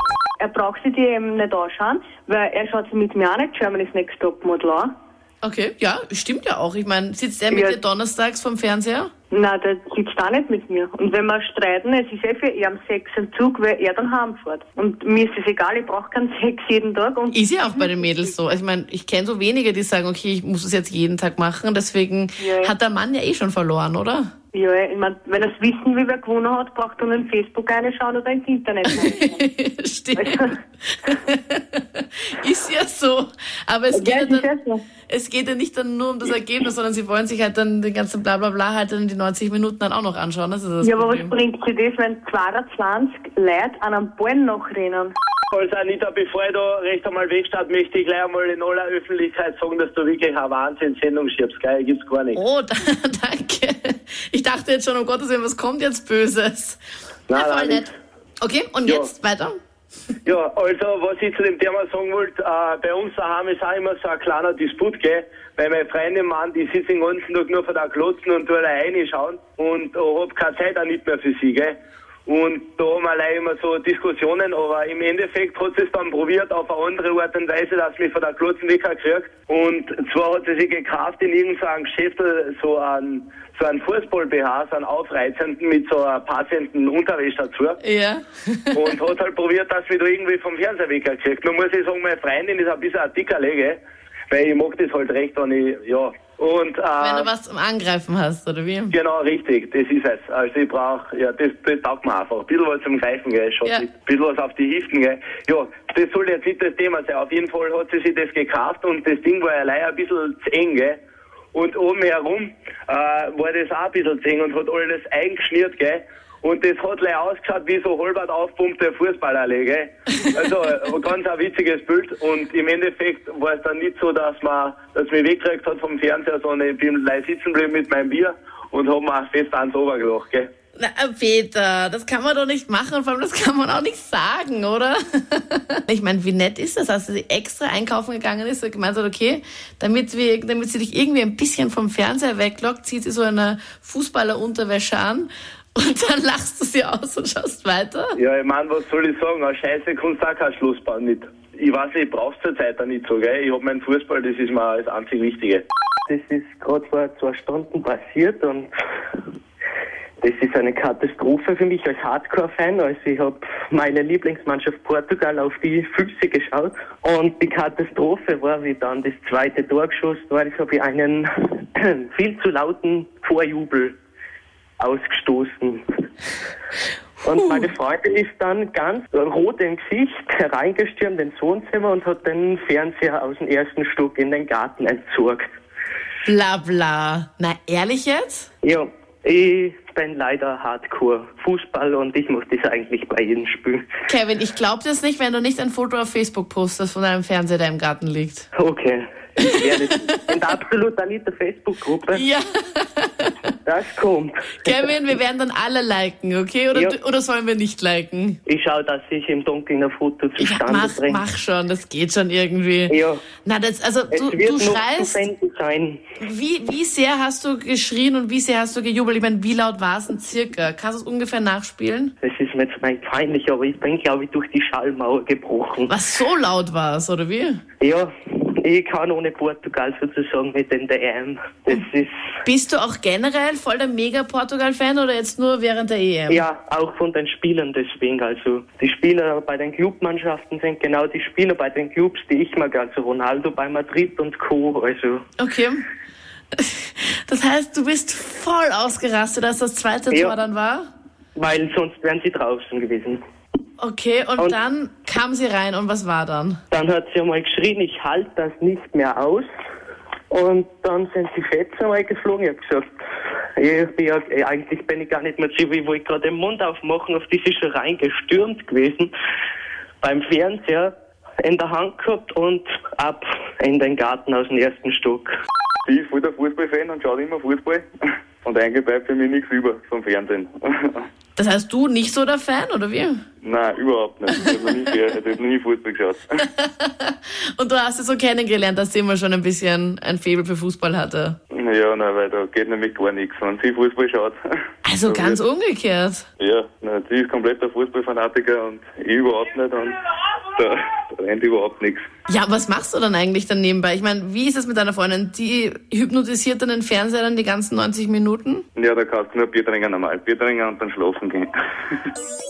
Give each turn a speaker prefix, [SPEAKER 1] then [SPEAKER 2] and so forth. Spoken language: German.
[SPEAKER 1] Er braucht sich die eben nicht anschauen, weil er schaut sich mit mir auch nicht Germany's Next Top Model an.
[SPEAKER 2] Okay, ja, stimmt ja auch. Ich meine, sitzt er mit
[SPEAKER 1] Ja.
[SPEAKER 2] dir donnerstags vom Fernseher?
[SPEAKER 1] Nein, der sitzt auch nicht mit mir. Und wenn wir streiten, es ist eh für ihn am Sex ein Zug, weil er dann heimfährt. Und mir ist es egal, ich brauche keinen Sex jeden Tag. Und
[SPEAKER 2] Ist ja auch bei den Mädels so. Also ich meine, ich kenne so wenige, die sagen, okay, ich muss es jetzt jeden Tag machen. Deswegen
[SPEAKER 1] Ja,
[SPEAKER 2] hat der Mann ja eh schon verloren, oder?
[SPEAKER 1] ja, ich mein, wenn er es wissen will, wer gewonnen hat, braucht er nur in Facebook reinschauen oder ins Internet reinschauen.
[SPEAKER 2] Stimmt. ist ja so. Aber es
[SPEAKER 1] Ja,
[SPEAKER 2] geht, ja dann,
[SPEAKER 1] so.
[SPEAKER 2] es geht ja nicht dann nur um das Ergebnis, sondern sie wollen sich halt dann den ganzen Blablabla halt dann die 90 Minuten dann auch noch anschauen. Das ist das
[SPEAKER 1] Ja, aber was
[SPEAKER 2] Problem.
[SPEAKER 1] bringt sich das, wenn 22 Leute an einem Ball nachrennen?
[SPEAKER 3] Also Anita, bevor ich da recht einmal wegstarte, möchte ich gleich einmal in aller Öffentlichkeit sagen, dass du wirklich eine Wahnsinn-Sendung schiebst, gell? Gibt's gar nicht.
[SPEAKER 2] Oh, da, danke. Ich dachte jetzt schon, um Gottes Willen, was kommt jetzt Böses?
[SPEAKER 3] Nein,
[SPEAKER 2] ja, voll
[SPEAKER 3] nein,
[SPEAKER 2] nett. Okay, und
[SPEAKER 3] Ja.
[SPEAKER 2] jetzt weiter?
[SPEAKER 3] Ja, also was ich zu dem Thema sagen wollte, äh, bei uns daheim ist auch immer so ein kleiner Disput, gell? Weil meine Freundin Mann, die sitzt den ganzen Tag nur vor der Klotzen und da reinschauen und äh, hab keine Zeit auch nicht mehr für sie, gell? Und da haben wir leider immer so Diskussionen, aber im Endeffekt hat sie es dann probiert auf eine andere Art und Weise, dass mich von der Klotzen wegkriegt. Und zwar hat sie sich gekauft in irgendeinem Geschäft so einen, so einen Fußball-BH, so einen aufreizenden mit so einer passenden Unterwäsche dazu
[SPEAKER 2] Ja.
[SPEAKER 3] und hat halt probiert, dass mich da irgendwie vom Fernseher wegkriegt. Nun muss ich sagen, meine Freundin ist ein bisschen ein dicker Lege, weil ich mag das halt recht, wenn ich, ja. Und,
[SPEAKER 2] Wenn
[SPEAKER 3] äh,
[SPEAKER 2] du was zum Angreifen hast, oder wie?
[SPEAKER 3] genau, richtig, das ist es. Also ich brauche, ja, das, das taugt mir einfach. Ein bisschen was zum Greifen, gell, schon.
[SPEAKER 2] Ja.
[SPEAKER 3] Ein bisschen was auf die Hüften, gell. Ja, das soll jetzt nicht das Thema sein. Auf jeden Fall hat sie sich das gekauft und das Ding war ja leider ein bisschen zu eng, gell. Und oben herum äh, war das auch ein bisschen zu eng und hat alles eingeschnürt, gell. Und das hat gleich ausgeschaut wie so halbert aufpumpte Fußballerle, gell. Also ein ganz ein witziges Bild. Und im Endeffekt war es dann nicht so, dass man, dass mich weggekriegt hat vom Fernseher, sondern ich bin gleich sitzen geblieben mit meinem Bier und hab mir fest ans Ober gelacht, gell.
[SPEAKER 2] Na, äh, Peter, das kann man doch nicht machen, vor allem das kann man auch nicht sagen, oder? ich meine, wie nett ist das, dass sie extra einkaufen gegangen ist und gemeint hat, okay, damit, wir, damit sie dich irgendwie ein bisschen vom Fernseher weglockt, zieht sie so eine Fußballerunterwäsche an und dann lachst du sie aus und schaust weiter.
[SPEAKER 3] Ja, ich mein, was soll ich sagen? Eine Scheiße kannst du auch keinen Schluss bauen mit. Ich weiß nicht, ich brauch's zur Zeit auch nicht so, gell? Ich hab meinen Fußball, das ist mir das einzig Wichtige.
[SPEAKER 4] Das ist gerade vor zwei Stunden passiert und das ist eine Katastrophe für mich als Hardcore-Fan. Also ich habe meine Lieblingsmannschaft Portugal auf die Füße geschaut und die Katastrophe war, wie dann das zweite Tor geschossen war, ich habe einen viel zu lauten Vorjubel ausgestoßen. Und meine Freundin ist dann ganz rot im Gesicht hereingestürmt ins Wohnzimmer und hat den Fernseher aus dem ersten Stock in den Garten entsorgt.
[SPEAKER 2] Bla bla. Na, ehrlich jetzt?
[SPEAKER 4] Ja, ich bin leider Hardcore Fußball und ich muss das eigentlich bei jedem spielen.
[SPEAKER 2] Kevin, ich glaub das nicht, wenn du nicht ein Foto auf Facebook postest von deinem Fernseher, der im Garten liegt.
[SPEAKER 4] Okay. Ich werde in der absolut Anita Facebook-Gruppe.
[SPEAKER 2] Ja.
[SPEAKER 4] Das kommt.
[SPEAKER 2] Kevin, wir werden dann alle liken, okay? Oder,
[SPEAKER 4] Ja.
[SPEAKER 2] oder sollen wir nicht liken?
[SPEAKER 4] Ich schaue, dass ich im Dunkeln ein Foto zustande
[SPEAKER 2] mach,
[SPEAKER 4] bringe.
[SPEAKER 2] mach schon, das geht schon irgendwie.
[SPEAKER 4] Ja,
[SPEAKER 2] Na, das, also
[SPEAKER 4] es
[SPEAKER 2] du, du schreist, wie, wie sehr hast du geschrien und wie sehr hast du gejubelt? Ich meine, wie laut war es denn circa? Kannst du es ungefähr nachspielen?
[SPEAKER 4] Das ist mir jetzt mein peinlich, aber ich bin, glaube ich, durch die Schallmauer gebrochen.
[SPEAKER 2] Was so laut war es, oder wie?
[SPEAKER 4] Ja, ich kann ohne Portugal sozusagen mit der EM. Das ist,
[SPEAKER 2] Bist du auch generell voll der Mega-Portugal-Fan oder jetzt nur während der EM?
[SPEAKER 4] ja, auch von den Spielern deswegen. Also, die Spieler bei den Clubmannschaften sind genau die Spieler bei den Clubs, die ich mag. Also, Ronaldo bei Madrid und Co. Also,
[SPEAKER 2] Okay. Das heißt, du bist voll ausgerastet, als das zweite
[SPEAKER 4] Ja.
[SPEAKER 2] Tor dann war?
[SPEAKER 4] weil sonst wären sie draußen gewesen.
[SPEAKER 2] Okay, und,
[SPEAKER 4] Und-
[SPEAKER 2] dann kam sie rein und was war dann?
[SPEAKER 4] Dann hat sie einmal geschrien, ich halte das nicht mehr aus. Und dann sind die Fetzen einmal geflogen. Ich habe gesagt, ich bin ja, eh, eigentlich bin ich gar nicht mehr zu, ich wollte gerade den Mund aufmachen, auf die ist sie schon reingestürmt gewesen. Beim Fernseher in der Hand gehabt und ab in den Garten aus dem ersten Stock.
[SPEAKER 5] Sie ist voll der Fußballfan und schaut immer Fußball. Und eigentlich bleibt für mich nichts über vom Fernsehen.
[SPEAKER 2] Das heißt, du nicht so der Fan, oder wie?
[SPEAKER 5] Nein, überhaupt nicht. Ich habe noch, hab noch nie Fußball geschaut.
[SPEAKER 2] Und du hast es so kennengelernt, dass sie immer schon ein bisschen ein Faible für Fußball hatte.
[SPEAKER 5] Ja, nein, weil da geht nämlich gar nichts, wenn sie Fußball schaut.
[SPEAKER 2] Also ganz umgekehrt.
[SPEAKER 5] Ja, nein, sie ist kompletter Fußballfanatiker und ich überhaupt nicht und da, da rennt überhaupt nichts.
[SPEAKER 2] Ja, was machst du dann eigentlich dann nebenbei? Ich meine, wie ist es mit deiner Freundin? Die hypnotisiert dann den Fernseher dann die ganzen 90 Minuten?
[SPEAKER 5] Ja, da kannst du nur Bier trinken normal. Bier trinken und dann schlafen gehen.